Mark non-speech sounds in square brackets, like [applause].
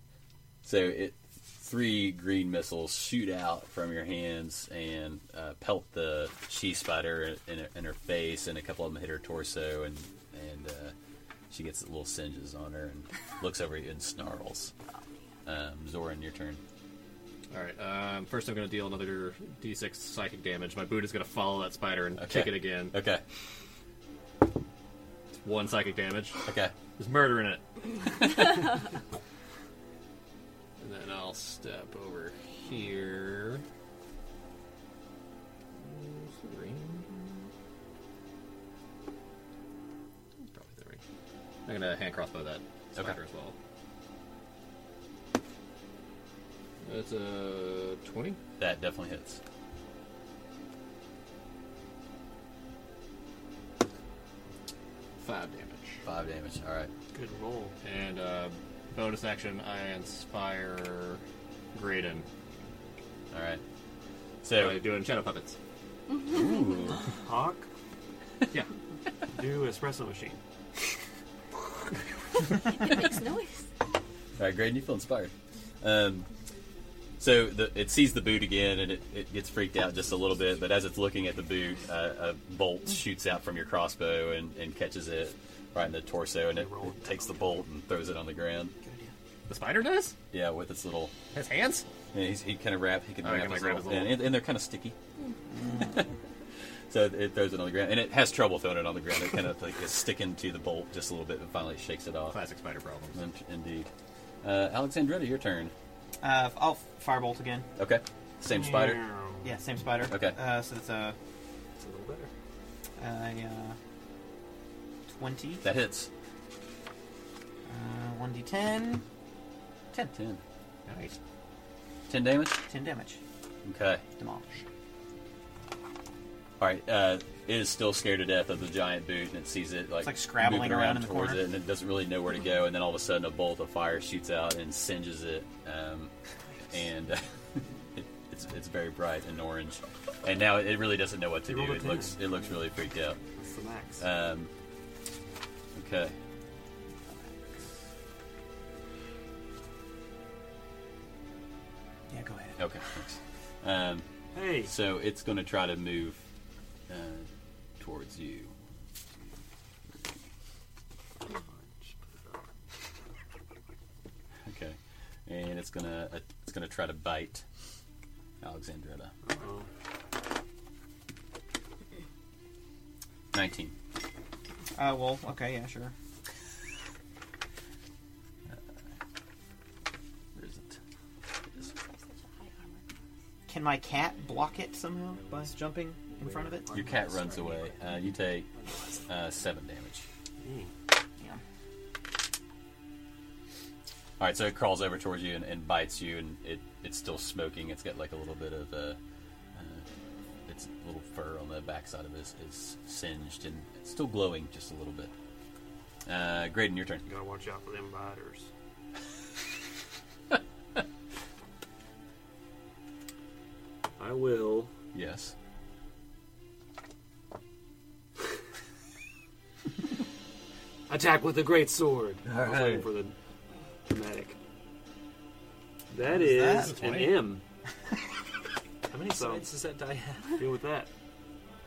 So it three green missiles shoot out from your hands and uh, pelt the she spider in, her- in her face, and a couple of them hit her torso, and and uh, she gets little singes on her and looks over at you and snarls. Um, Zoran, your turn. All right. Um, first, I'm going to deal another d6 psychic damage. My boot is going to follow that spider and Okay. kick it again. Okay, It's One psychic damage. okay, Just murdering it. and then I'll step over here. Is the ring? Probably the ring. I'm gonna hand crossbow that spider Okay. as well. That's uh, a twenty. that definitely hits. Five damage. Five damage. All right. Good roll. And uh, bonus action, I inspire Graydon All right. by So, doing shadow puppets. ooh, Hawk, [laughs] Yeah. do espresso machine. It makes noise. all right, Graydon, you feel inspired. Um, so the, it sees the boot again, and it, it gets freaked out just a little bit. But as it's looking at the boot, uh, a bolt shoots out from your crossbow and, and catches it right in the torso, and it, it takes the bolt and throws it on the ground. The spider does? Yeah, with its little, His hands? and he's, he kind of wrap, he can Oh, he wrap can, his like, little, grab his little- and, and they're kind of sticky. [laughs] so it throws it on the ground, and it has trouble throwing it on the ground. It kind of like is sticking to the bolt just a little bit, and finally shakes it off. Classic spider problems. Um, Indeed. Uh, Alexandretta, your turn. Uh, I'll firebolt again. Okay. Same spider. Yeah, same spider. Okay. Uh, so that's a, It's a little a better. uh, 20. That hits. Uh, 1d10. 10. 10. Nice. 10 damage? 10 damage. Okay. Demolish. Alright, uh, it is still scared to death of the giant boot, and it sees it like, It's, like, scrabbling moving around around in the towards corner. it, and it doesn't really know where to go. And then all of a sudden, a bolt of fire shoots out and singes it, [laughs] um, and [laughs] it, it's, it's very bright and orange. And now it really doesn't know what to They rolled do. a It 10. looks it looks really freaked out. That's the max. Um, okay. Yeah, go ahead. Okay. Thanks. Um, hey, So it's going to try to move uh, towards you. Okay, and it's gonna uh, it's gonna try to bite Alexandretta. Uh-oh. Nineteen. Uh, well, okay, yeah, sure. Where is it? Can my cat block it somehow by jumping in front of it? Your cat runs away. Uh, you take uh, seven damage. Yeah. All right, so it crawls over towards you and, and bites you, and it, it's still smoking. It's got like a little bit of uh, uh, its little fur on the backside of it is, is singed, and it's still glowing just a little bit. Uh, Graydon, your turn. you gotta watch out for them biters. I will Yes. Attack with the great sword. I was waiting for the dramatic. That was is that? an M. [laughs] How many So- sides does that die have? Deal with that.